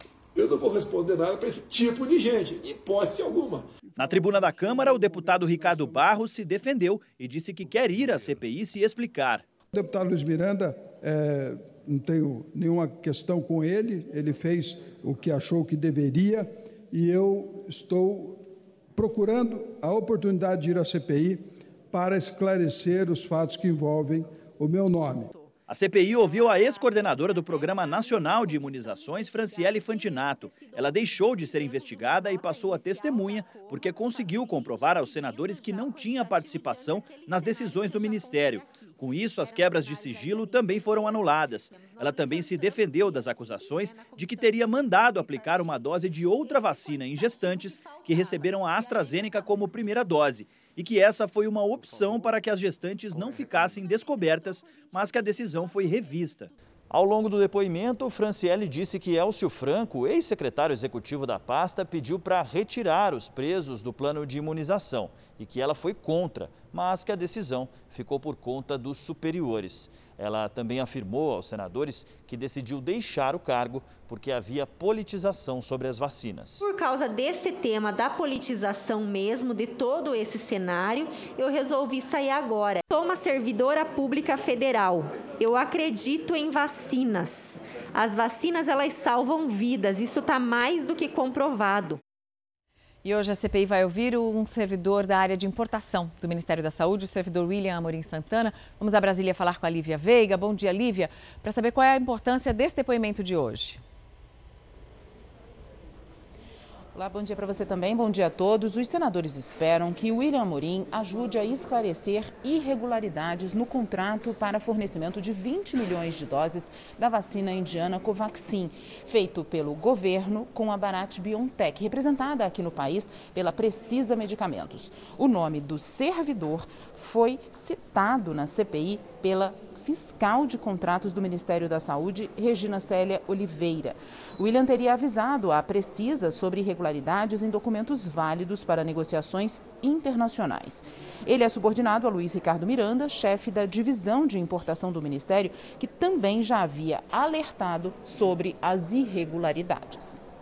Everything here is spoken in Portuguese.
Eu não vou responder nada para esse tipo de gente, hipótese alguma. Na tribuna da Câmara, o deputado Ricardo Barros se defendeu e disse que quer ir à CPI se explicar. O deputado Luiz Miranda, é, não tenho nenhuma questão com ele, ele fez o que achou que deveria e eu estou procurando a oportunidade de ir à CPI para esclarecer os fatos que envolvem o meu nome. A CPI ouviu a ex-coordenadora do Programa Nacional de Imunizações, Franciele Fantinato. Ela deixou de ser investigada e passou a testemunha porque conseguiu comprovar aos senadores que não tinha participação nas decisões do Ministério. Com isso, as quebras de sigilo também foram anuladas. Ela também se defendeu das acusações de que teria mandado aplicar uma dose de outra vacina em gestantes que receberam a AstraZeneca como primeira dose e que essa foi uma opção para que as gestantes não ficassem descobertas, mas que a decisão foi revista. Ao longo do depoimento, Franciele disse que Elcio Franco, ex-secretário executivo da pasta, pediu para retirar os presos do plano de imunização e que ela foi contra, mas que a decisão ficou por conta dos superiores. Ela também afirmou aos senadores que decidiu deixar o cargo porque havia politização sobre as vacinas. Por causa desse tema da politização mesmo, de todo esse cenário, eu resolvi sair agora. Sou uma servidora pública federal. Eu acredito em vacinas. As vacinas elas salvam vidas, isso está mais do que comprovado. E hoje a CPI vai ouvir um servidor da área de importação do Ministério da Saúde, o servidor William Amorim Santana. Vamos a Brasília falar com a Lívia Veiga. Bom dia, Lívia, para saber qual é a importância desse depoimento de hoje. Olá, bom dia para você também, bom dia a todos. Os senadores esperam que William Amorim ajude a esclarecer irregularidades no contrato para fornecimento de 20 milhões de doses da vacina indiana Covaxin, feito pelo governo com a Bharat BioNTech, representada aqui no país pela Precisa Medicamentos. O nome do servidor foi citado na CPI pela fiscal de contratos do Ministério da Saúde, Regina Célia Oliveira. William teria avisado a Precisa sobre irregularidades em documentos válidos para negociações internacionais. Ele é subordinado a Luiz Ricardo Miranda, chefe da divisão de importação do Ministério, que também já havia alertado sobre as irregularidades.